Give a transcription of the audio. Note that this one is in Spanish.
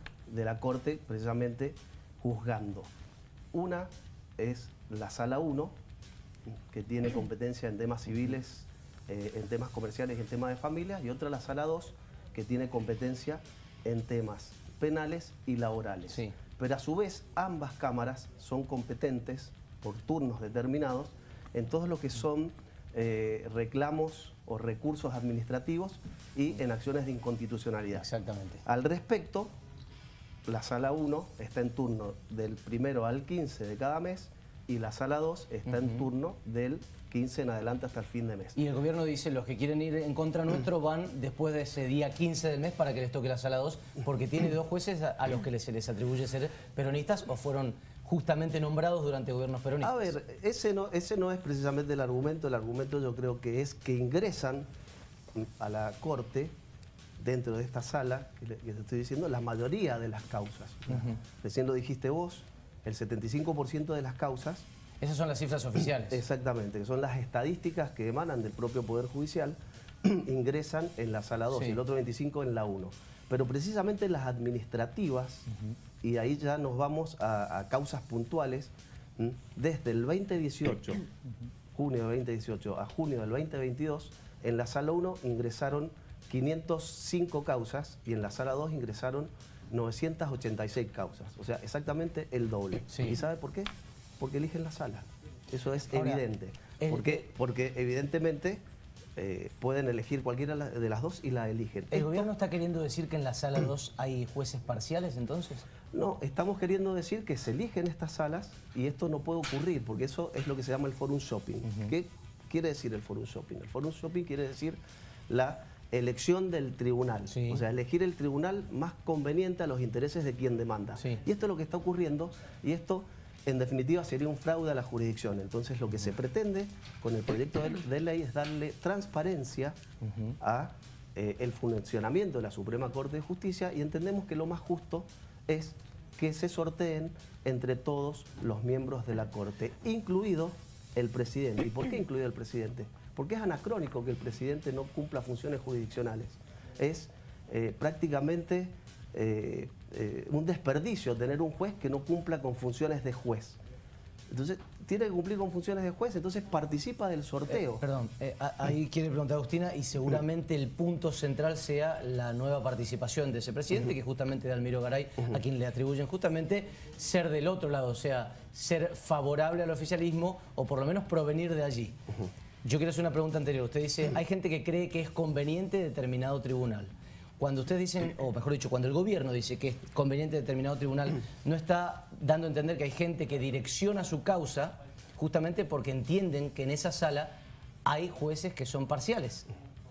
de la Corte precisamente juzgando. Una es la Sala 1, que tiene competencia en temas civiles, eh, en temas comerciales y en temas de familia, y otra la Sala 2, que tiene competencia en temas penales y laborales. Sí. Pero a su vez ambas cámaras son competentes por turnos determinados en todo lo que son eh, reclamos o recursos administrativos y en acciones de inconstitucionalidad. Exactamente. Al respecto, la sala 1 está en turno del primero al 15 de cada mes y la sala 2 está en turno del 15 en adelante hasta el fin de mes. Y el gobierno dice, los que quieren ir en contra nuestro van después de ese día 15 del mes para que les toque la sala 2, porque tiene dos jueces a, los que se les atribuye ser peronistas o fueron justamente nombrados durante gobiernos peronistas. A ver, ese no, ese no es precisamente el argumento, el argumento yo creo que es que ingresan a la Corte dentro de esta sala, que, te estoy diciendo, la mayoría de las causas. Recién lo dijiste vos, el 75% de las causas Esas son las cifras oficiales. Exactamente, que son las estadísticas que emanan del propio Poder Judicial, ingresan en la sala 2 Sí. y el otro 25 en la 1. Pero precisamente las administrativas, y ahí ya nos vamos a, a causas puntuales, ¿m? desde el 2018, junio del 2018 a junio del 2022, en la sala 1 ingresaron 505 causas y en la sala 2 ingresaron 986 causas. O sea, exactamente el doble. Sí. ¿Y sabe por qué? Porque eligen la sala. Eso es Ahora, evidente. el- ¿Por qué? Porque evidentemente eh, pueden elegir cualquiera de las dos y la eligen. ¿El Esto- gobierno está queriendo decir que en la sala 2 hay jueces parciales entonces? No, estamos queriendo decir que se eligen estas salas y esto no puede ocurrir porque eso es lo que se llama el forum shopping. ¿Qué quiere decir el forum shopping? El forum shopping quiere decir la elección del tribunal, Sí. o sea, elegir el tribunal más conveniente a los intereses de quien demanda. Sí. Y esto es lo que está ocurriendo y esto en definitiva sería un fraude a la jurisdicción. Entonces lo que se pretende con el proyecto de, de ley es darle transparencia a eh, el funcionamiento de la Suprema Corte de Justicia y entendemos que lo más justo es que se sorteen entre todos los miembros de la Corte, incluido el presidente. ¿Y por qué incluido el presidente? Porque es anacrónico que el presidente no cumpla funciones jurisdiccionales. Es eh, prácticamente eh, eh, un desperdicio tener un juez que no cumpla con funciones de juez. Entonces, tiene que cumplir con funciones de juez, entonces participa del sorteo. Eh, perdón, eh, ahí quiere preguntar Agustina y seguramente el punto central sea la nueva participación de ese presidente, que es justamente de Almiro Garay, a quien le atribuyen justamente ser del otro lado, o sea, ser favorable al oficialismo o por lo menos provenir de allí. Yo quiero hacer una pregunta anterior. Usted dice, hay gente que cree que es conveniente determinado tribunal. Cuando ustedes dicen, o mejor dicho, cuando el gobierno dice que es conveniente determinado tribunal, no está dando a entender que hay gente que direcciona su causa justamente porque entienden que en esa sala hay jueces que son parciales.